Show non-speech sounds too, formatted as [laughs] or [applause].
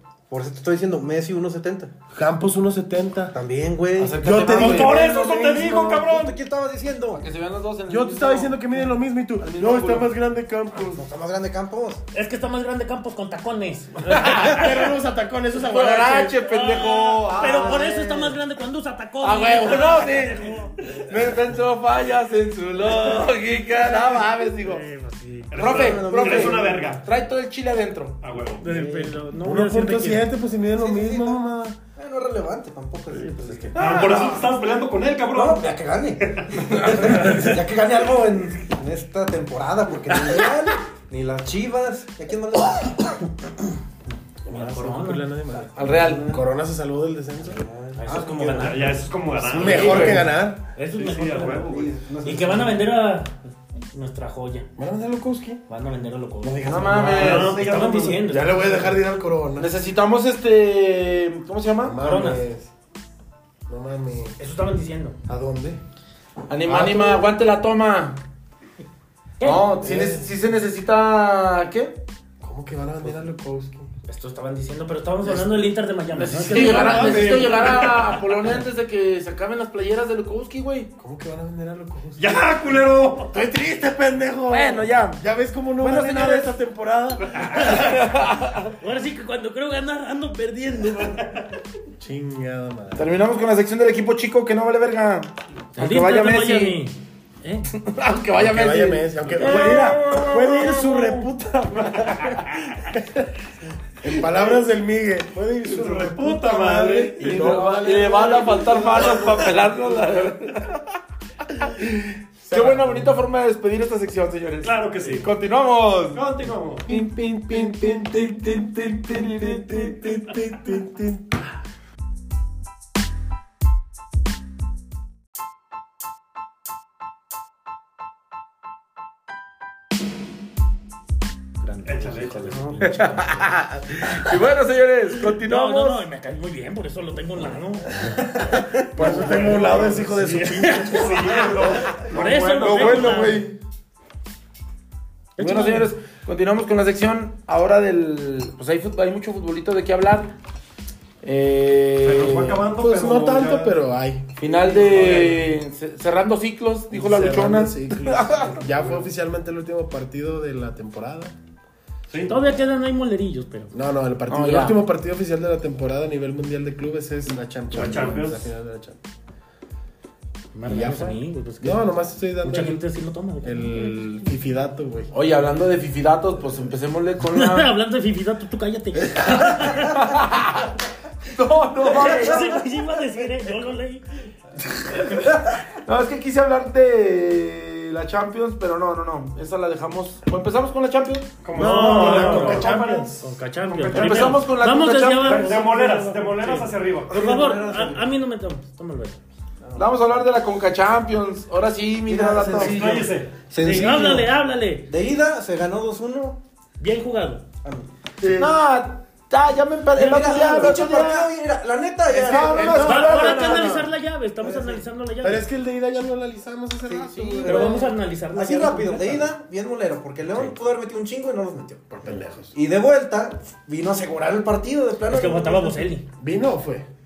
Por eso te estoy diciendo, Messi 1.70. Campos 1.70. También, güey. Acércate Yo te más, digo, güey. Por eso te digo, cabrón. ¿Qué estabas diciendo? Que se vean los dos en el Yo te mismo- estaba diciendo que miden lo mismo y tú. mismo No, está ángulo. más grande Campos. ¿No está más grande Campos? Es que está más grande Campos con [laughs] tacones. pero no usa tacones, usa Guarache, pendejo. Ah, Pero por Ah, eso eh. está más grande cuando usa tacones. Ah, huevo, no, sí. No encuentro fallas en su lógica. No mames, digo. Eh, pues sí. Profe, una- profe. eres una verga. Trae todo el chile adentro. A Ah, huevo. Pero no voy a decir de quién. 1.7, pues si miden lo Sí, sí, sí, mismo, no. mamá. Eh, no es relevante tampoco. pues pues es- Ah, por eso te estabas peleando con él, cabrón. No, ya que gane. [laughs] ya que gane algo en, en esta temporada, porque ni León, ni las Chivas. ¿Y a quién más le- Al Real. Corona se salvó del descenso. Ah, Eso es como ganar. Ya, ya, eso es como ganar. Mejor Sí, que güey. ganar. Eso es Sí, mejor sí, a que ganar. huevo, güey. Y que van a vender a nuestra joya. ¿Van a mandar a Lukowski? Van a vender a loco. No mames. No, pues, no, te estaban diciendo. Ya le voy a dejar de ir al Corona. Necesitamos este. ¿Cómo No se llama? mames. No mames. Eso estaban diciendo. ¿A dónde? Anima, Ah, anima, tú. aguante la toma. ¿Qué? No, si, se necesita. ¿Qué? ¿Cómo que van a vender a Lukowski? Esto estaban diciendo, pero estábamos hablando del Inter de Miami. Necesito, ¿no? llegar, a, mames. necesito llegar a Polonia antes de que se acaben las playeras de Lukowski, güey. ¿Cómo que van a vender a Lukowski? Ya, culero. Estoy triste, pendejo. Bueno, ya. Ya ves cómo no Bueno, vale nada señores. esta temporada. Ahora sí que cuando creo ganar ando perdiendo. Chingada madre. Terminamos con la sección del equipo chico que no vale verga. Aunque Al vaya Inter de Messi. Miami. ¿Eh? [laughs] Aunque vaya Que vaya Messi. Messi, aunque puede ir, a- puede ir su reputa madre. En palabras del Migue, puede ir su, reputa madre. Y no va- y le van a faltar manos para pelarnos la verdad. Qué buena, bonita forma de despedir esta sección, señores. Claro que sí. Continuamos. Continuamos. Pin, pin, pin, pin, tin, tin, tin, tin, tin, tin, tin. Échale, échale. [laughs] Y bueno, señores, No, continuamos. no, no, y me cae muy bien, por eso lo tengo en la mano. Por eso tengo un lado ese hijo de su pinche. Por eso Bueno, lo tengo en bueno, la- güey. Bueno, señores, continuamos con la sección ahora del... Pues hay, fut- hay mucho futbolito de qué hablar. Eh, Se nos fue acabando, Pues pero no tanto, ya- pero hay. Final de... ce- Cerrando ciclos, dijo la Cerrando luchona. [laughs] ciclos. Ya fue oficialmente el último partido de la temporada. Sí. Todavía quedan ahí molerillos, pero. No, no, el, partido, No, el ya. último partido oficial de la temporada a nivel mundial de clubes es la Champions. La Champions. La final de la Champions. Más Y ya regaños a fue. mí, güey, pues, que No, nomás estoy dando Mucha el- gente sí lo toma, güey. el fifidato, güey. Oye, hablando de fifidatos, pues empecémosle con la. [laughs] Hablando de fifidato, tú cállate. [laughs] no, [laughs] no, mames. Ese güey iba a decir, eh, yo lo leí. No, es que quise hablar de la Champions, pero no, no, no. Esa la dejamos. ¿O empezamos con la Champions? Como No, son- la como Coca son Champions. Con cachampios. Con Empezamos con la Vamos Coca desde Champions. abajo. De moleras, de moleras hacia arriba. Por favor, a, a mí no me tomes. Tómalo. güey. Vamos a hablar de la Conca Champions. Ahora sí, mi Mira, dato. sencillo. Expláyese. Sí, Sencillo. háblale, háblale. De ida se ganó 2-1. Bien jugado. Ah, no. No, Ah, ya, ya me emparé. El Mira, otro día, el el otro pinche partido, día. mira, la neta, ya. No, no, no, Va- no, Ahora hay no, que no, no. analizar la llave. Estamos analizando la Pero es llave. que el de ida ya lo analizamos hace rato, sí, güey. Pero vamos a analizar la Así llave rápido, de completa. ida, bien molero, porque León pudo haber metido un chingo y no los metió. Por pendejos. Y de vuelta, vino a asegurar el partido de plano. Es que votaba Boselli. ¿Vino o fue?